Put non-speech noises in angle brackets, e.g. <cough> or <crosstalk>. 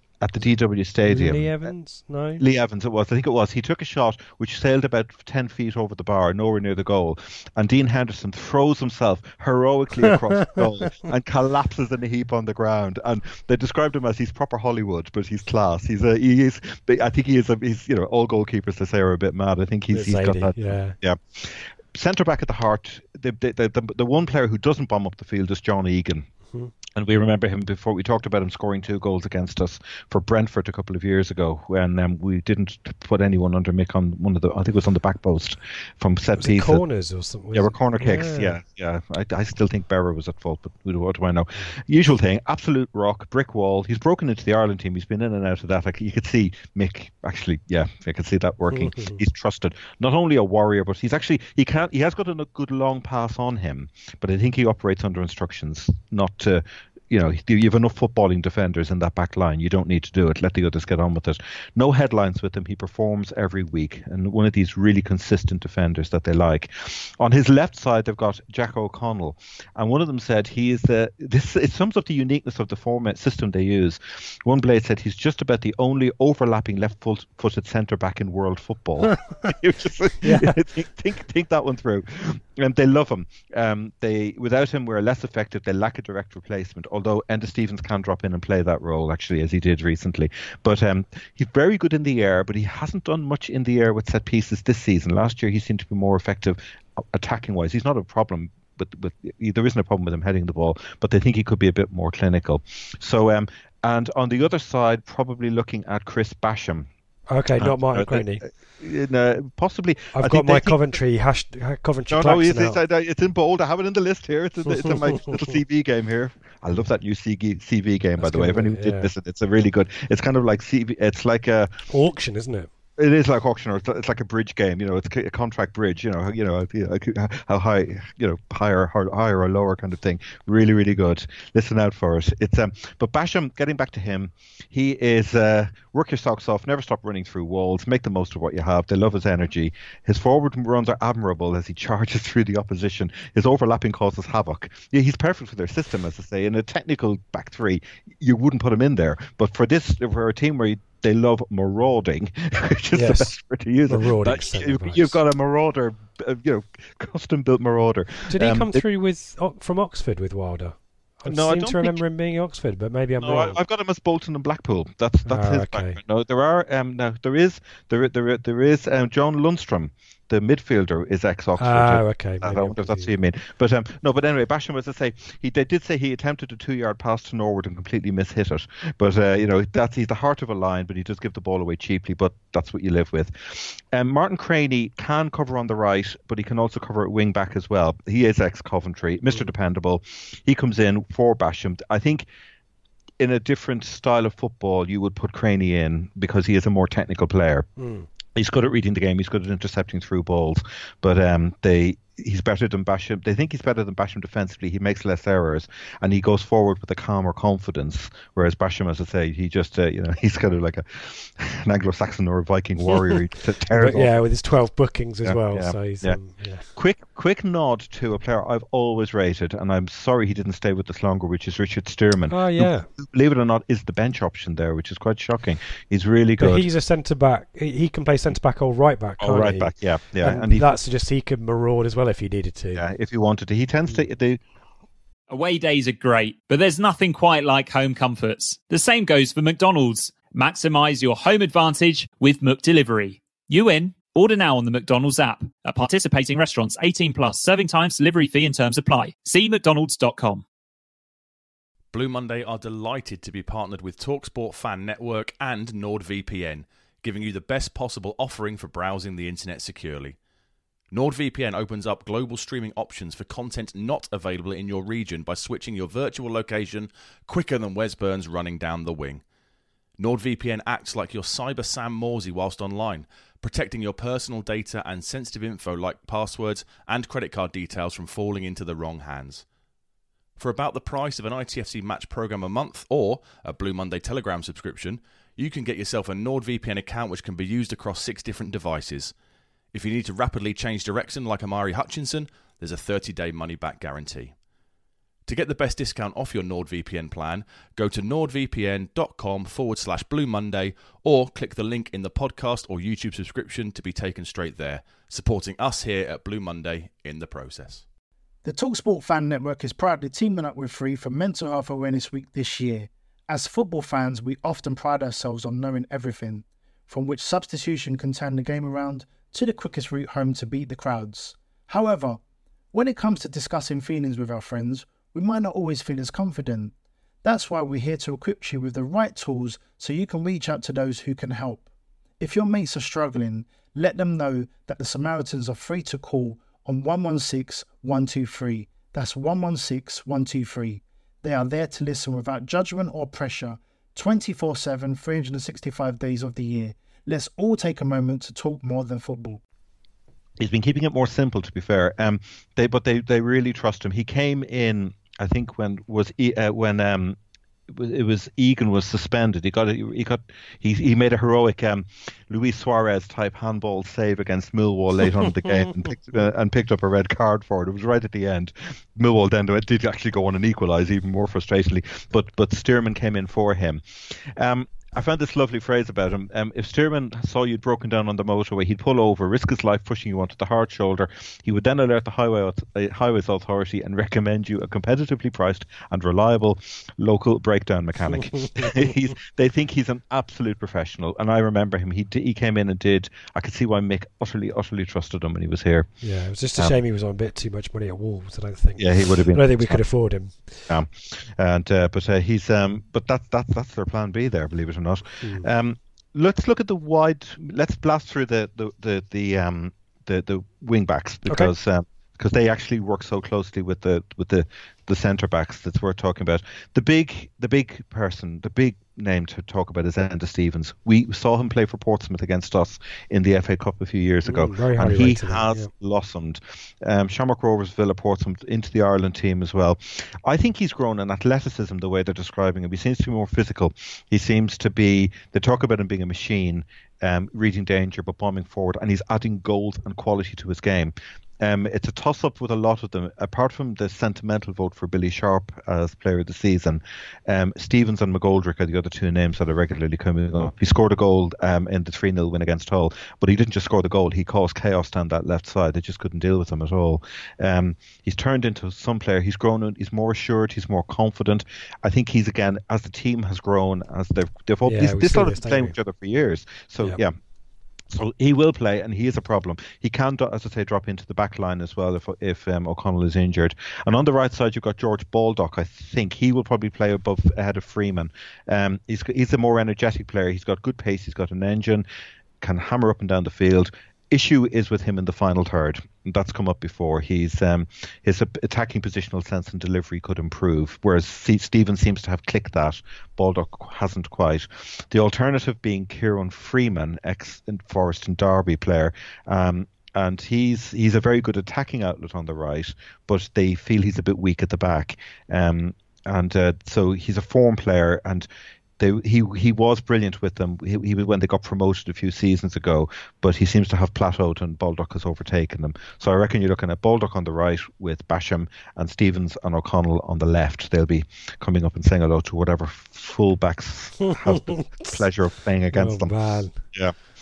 at the DW Stadium. Lee Evans? No. Lee Evans, it was. I think it was. He took a shot which sailed about 10 feet over the bar, nowhere near the goal. And Dean Henderson throws himself heroically across the goal <laughs> and collapses in a heap on the ground. And they described him as he's proper Hollywood, but he's class. He's a, he is, I think he is, a, he's, you know, all goalkeepers they say are a bit mad. I think he's, he's got that. Yeah. Yeah. Centre back at the heart, the, the, the, the one player who doesn't bomb up the field is John Egan. Mm-hmm. And we remember him before. We talked about him scoring two goals against us for Brentford a couple of years ago when um, we didn't put anyone under Mick on one of the. I think it was on the back post from set pieces. corners or something? Yeah, was corner kicks. Yeah, yeah. I, I still think Berra was at fault, but what do I know? Usual thing, absolute rock, brick wall. He's broken into the Ireland team. He's been in and out of that. Like you could see Mick actually. Yeah, I could see that working. <laughs> he's trusted. Not only a warrior, but he's actually he can not He has got a good long pass on him, but I think he operates under instructions, not to you know, you have enough footballing defenders in that back line. You don't need to do it. Let the others get on with it. No headlines with him. He performs every week, and one of these really consistent defenders that they like. On his left side, they've got Jack O'Connell, and one of them said he is the. This it sums up the uniqueness of the format system they use. One blade said he's just about the only overlapping left-footed centre back in world football. <laughs> <laughs> just, <laughs> think, think think that one through. And they love him. Um, they without him, we're less effective. They lack a direct replacement although Enda Stevens can drop in and play that role actually as he did recently. But um, he's very good in the air, but he hasn't done much in the air with set pieces this season. Last year he seemed to be more effective attacking wise. He's not a problem. But, but there isn't a problem with him heading the ball, but they think he could be a bit more clinical. So, um, and on the other side, probably looking at Chris Basham, Okay, not Martin uh, Cranie. Uh, uh, possibly. I've I got my Coventry hash, Coventry No, no, it's, it's, it's in bold. I have it in the list here. It's in, the, it's in my <laughs> little CV game here. I love that new CV, CV game, by the way. If anyone yeah. did miss it, it's a really good. It's kind of like CV. It's like a. Auction, isn't it? It is like auction, or it's, like a bridge game. You know, it's a contract bridge. You know, you know, you know, how high, you know, higher, higher or lower kind of thing. Really, really good. Listen out for it. It's um, but Basham, getting back to him, he is uh, work your socks off, never stop running through walls, make the most of what you have. They love his energy. His forward runs are admirable as he <laughs> charges through the opposition. His overlapping causes havoc. Yeah, he's perfect for their system, as I say. In a technical back three, you wouldn't put him in there, but for this, for a team where you they love marauding, <laughs> which is Yes. the best word to use. Marauding you've, you've got a marauder, uh, you know, custom built marauder. Did he Um, come it- through with from Oxford with Wilder? I No, I don't to remember him being Oxford, but maybe I'm No, wrong. I've got him as Bolton and Blackpool. That's that's Ah, his okay. background. No, there are um now there is there there there is um John Lundstram, the midfielder, is ex Oxford. Ah, okay. I don't know if that's what you mean. But um, no, but anyway, Basham, was to say, he they did say he attempted a two-yard pass to Norwood and completely mishit it. But uh, you know, that's he's the heart of a line, but he does give the ball away cheaply. But that's what you live with. Um, Martin Cranie can cover on the right, but he can also cover at wing back as well. He is ex-Coventry, Mr. Dependable. He comes in for Basham. I think in a different style of football, you would put Cranie in because he is a more technical player. He's good at reading the game. He's good at intercepting through balls, but um, they he's better than Basham. They think he's better than Basham defensively. He makes less errors and he goes forward with a calmer confidence. Whereas Basham, as I say, he just uh, you know <laughs> he's kind of like a an Anglo-Saxon or a Viking <laughs> warrior. Just But yeah, with his 12 bookings as Yeah, well. yeah, so he's, yeah. um, yeah. Quick, quick nod to a player I've always rated, and I'm sorry he didn't stay with us longer, which is Richard Stearman. Oh, yeah. who, believe it or not, is the bench option there, which is quite shocking. He's really But good. he's a centre back. He he can play centre back or right back. Can't right he? back, yeah, yeah, And, and he- that suggests he could maraud as well if he needed to. yeah, if he wanted to, he tends to. Hmm. do. Away days are great, but there's nothing quite like home comforts. The same goes for McDonald's. Maximize your home advantage with McDelivery. You in? Order now on the McDonald's app. At participating restaurants, 18 plus, serving times, delivery fee and terms apply. See mcdonalds.com. Blue Monday are delighted to be partnered with Talksport Fan Network and NordVPN, giving you the best possible offering for browsing the internet securely. NordVPN opens up global streaming options for content not available in your region by switching your virtual location quicker than Wes Burns running down the wing. NordVPN acts like your cyber Sam Morsey whilst online, protecting your personal data and sensitive info like passwords and credit card details from falling into the wrong hands. For about the price of an ITFC match program a month or a Blue Monday Telegram subscription, you can get yourself a NordVPN account which can be used across six different devices. If you need to rapidly change direction like Omari Hutchinson, there's a 30 day money back guarantee. To get the best discount off your NordVPN plan, go to nordvpn.com forward slash Blue Monday or click the link in the podcast or YouTube subscription to be taken straight there, supporting us here at Blue Monday in the process. The Talksport Fan Network is proudly teaming up with Free for Mental Health Awareness Week this year. As football fans, we often pride ourselves on knowing everything, from which substitution can turn the game around to the quickest route home to beat the crowds. However, when it comes to discussing feelings with our friends, we might not always feel as confident. That's why we're here to equip you with the right tools so you can reach out to those who can help. If your mates are struggling, let them know that the Samaritans are free to call on 116 123. That's 116 123. They are there to listen without judgment or pressure 24 7, 365 days of the year. Let's all take a moment to talk more than football. He's been keeping it more simple, to be fair. Um, they but they they really trust him. He came in, I think, when was uh, when um it was Egan was suspended. He got he got he he made a heroic um, Luis Suarez type handball save against Millwall late on in the game and picked uh, and picked up a red card for it. It was right at the end. Millwall then did actually go on and equalise even more frustratingly, but but Stearman came in for him. Um, I found this lovely phrase about him. Um, if Stearman saw you'd broken down on the motorway, he'd pull over, risk his life pushing you onto the hard shoulder. He would then alert the highway uh, highways authority and recommend you a competitively priced and reliable local breakdown mechanic. <laughs> <laughs> he's, they think he's an absolute professional, and I remember him. He he came in and did. I could see why Mick utterly utterly trusted him when he was here. Yeah, it was just a um, shame he was on a bit too much money at Wolves. I don't think. Yeah, he would have been. I don't think we could afford him. Um, and uh, but uh, he's um, but that's that's that's their plan B there. I Believe it or not. Mm. Um, let's look at the wide. Let's blast through the the the, the um the the wing backs because okay. um, because they actually work so closely with the with the the centre backs that's worth talking about. The big the big person, the big name to talk about is Enda Stevens. We saw him play for Portsmouth against us in the FA Cup a few years ago, mm, and he has yeah. blossomed. Um, Shamrock Rovers, Villa, Portsmouth into the Ireland team as well. I think he's grown in athleticism the way they're describing him. He seems to be more physical. He seems to be. They talk about him being a machine. Um, reading danger but bombing forward, and he's adding gold and quality to his game. Um, it's a toss up with a lot of them. Apart from the sentimental vote for Billy Sharp as player of the season, um, Stevens and McGoldrick are the other two names that are regularly coming up. He scored a goal um, in the 3 0 win against Hull, but he didn't just score the goal, he caused chaos down that left side. They just couldn't deal with him at all. Um, he's turned into some player. He's grown, he's more assured, he's more confident. I think he's, again, as the team has grown, as they've, they've yeah, this, this sort of playing with each other for years. So, yeah. yeah so he will play, and he is a problem. He can, as I say, drop into the back line as well if if um, O'Connell is injured. And on the right side, you've got George Baldock. I think he will probably play above ahead of Freeman. Um, he's he's a more energetic player. He's got good pace. He's got an engine. Can hammer up and down the field issue is with him in the final third. That's come up before. He's um, his attacking positional sense and delivery could improve, whereas Stevens seems to have clicked that. Baldock hasn't quite. The alternative being Kieran Freeman, ex Forest and Derby player. Um, and he's he's a very good attacking outlet on the right, but they feel he's a bit weak at the back. Um, and uh, so he's a form player, and they, he he was brilliant with them. He, he when they got promoted a few seasons ago, but he seems to have plateaued and Baldock has overtaken them. So I reckon you're looking at Baldock on the right with Basham and Stevens and O'Connell on the left. They'll be coming up and saying hello to whatever fullbacks <laughs> have the pleasure of playing against oh, them. Man. Yeah.